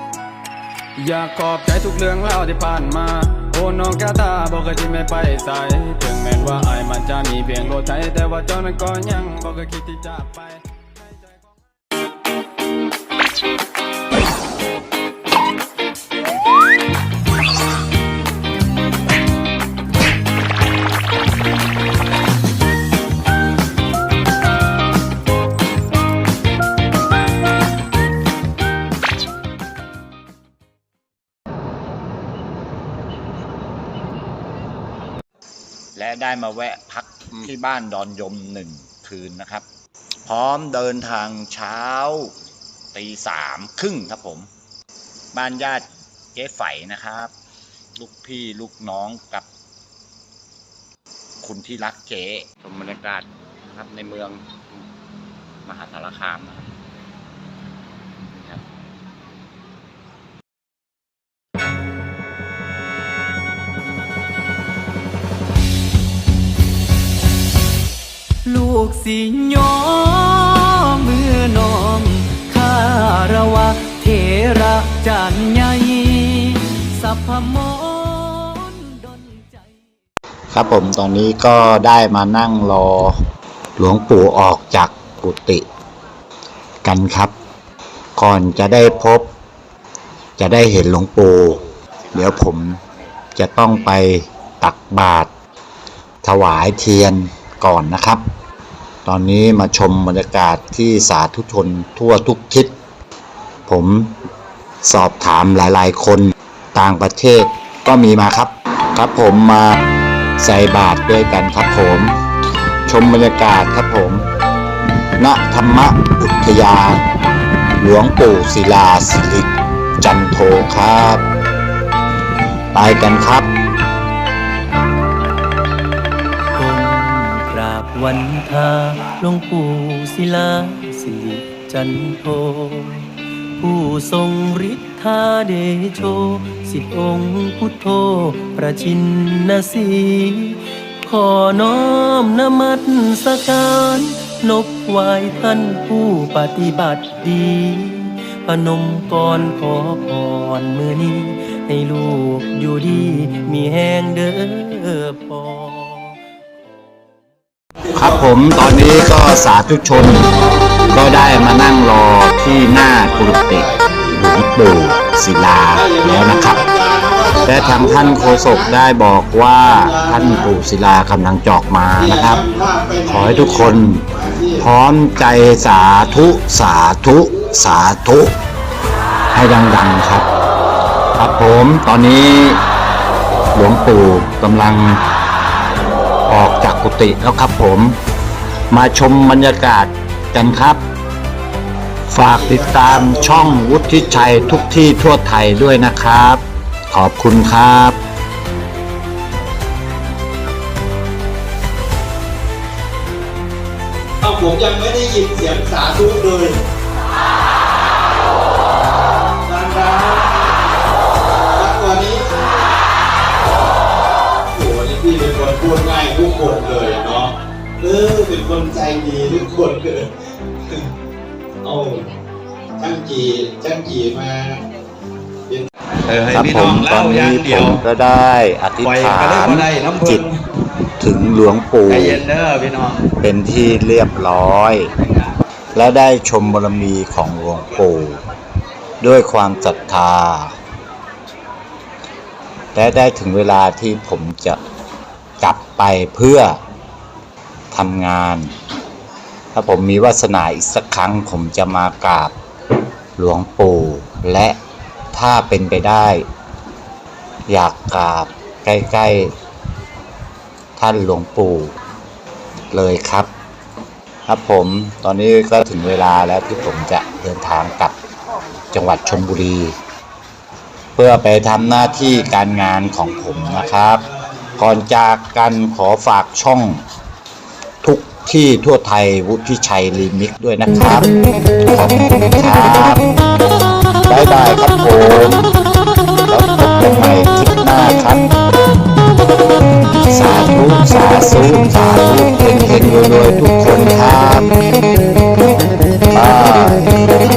อยากขอบใจทุกเรื่องเล่าที่ผ่านมา โอ้น้องแก้วตาบอกเคยที่ไม่ไปใส่ถึงแม้ว่าไอ้มันจะมีเพียงโลไทยแต่ว่าเจ้านั้นก็ยังบอกเคยคิดที่จะไป และได้มาแวะพักที่บ้านดอนยมหนึ่งคืนนะครับ พร้อมเดินทางเช้าตีสามครึ่งครับผม บ้านญาติเจ๊ไฝนะครับ ลูกพี่ลูกน้องกับ คุณที่รักเจ๊ชมบรรยากาศนะครับในเมืองมหาสารคามนะครับ กสิยอมือนอมคารวะเทระจานใหญ่สัพพมนดนใจ ครับผมตอนนี้ก็ได้มานั่งรอหลวงปู่ออกจากกุฏิกันครับ ก่อนจะได้พบ จะได้เห็นหลวงปู่เดี๋ยวผมจะต้องไปตักบาตรถวายเทียนก่อนนะครับ ตอนนี้มาชมบรรยากาศที่สาธุชนทั่วทุกทิศ ผมสอบถามหลายๆ คนต่างประเทศก็มีมาครับ ครับผมมาใส่บาตรด้วยกันครับผม ชมบรรยากาศครับผมณธรรมอุทยานหลวงปู่ศิลาสิริจันโทครับ ไปกันครับ วันทาหลวงปู่ศิลาสิริจันโท ผู้ทรงฤทธาเดโช สิทธิองค์พุทโธ ประชินนสีขอน้อมนมัสการนบไหวท่านผู้ปฏิบัติดีพนมกรขอพรมือนี้ ให้ลูกอยู่ดี มีแห้งเด้อพอ ครับผมตอนนี้ก็สาธุชน ก็ได้มานั่งรอที่หน้ากุฏิหลวงปู่ศิลาแล้วนะครับและทางท่านโฆษกได้บอกว่าท่านปู่ศิลากำลังจอกมานะครับ ขอให้ทุกคนพร้อมใจสาธุสาธุสาธุ ให้ดังๆครับ ครับผมตอนนี้หลวงปู่กำลัง ออกจากกุฏิแล้วครับผม มาชมบรรยากาศกันครับ ฝากติดตามช่องวุฒิชัยทุกที่ทั่วไทยด้วยนะครับ ขอบคุณครับเอาผมยังไม่ได้ยินเสียงสาธุเลย ออเป็นคนใจดีทุกคนเลยเอาช่างจีช่างจีมาเป็นเออให้ครับพี่ผน้อมงตอเล่านอย่านี้งผเดียวมก็ได้อธิษปล่อยฐาไปเลยนบ่ได้น้ำเพิ่นจิตถึงหลวงปู่ใจเย็นเด้อพี่น้องเป็นที่เรียบร้อย และได้ชมบารมีของหลวงปู่ ด้วยความศรัทธา และได้ถึงเวลาที่ผมจะกลับไปเพื่อ ทำงาน ถ้าผมมีวาสนาอีกสักครั้ง ผมจะมากราบหลวงปู่ และถ้าเป็นไปได้ อยากกราบใกล้ ๆ ท่านหลวงปู่เลยครับ ครับผมตอนนี้ก็ถึงเวลาแล้วที่ผมจะเดินทางกลับจังหวัดชนบุรี เพื่อไปทำหน้าที่การงานของผมนะครับ ก่อนจากกันขอฝากช่อง ที่ทั่วไทยวุฒิชัยรีมิกด้วยนะครับ ขอบคุณครับบายบายครับผมแล้วพบกันใหม่คลิปหน้าครับ สาธุสาธุสาธุเฮงๆรวยรวย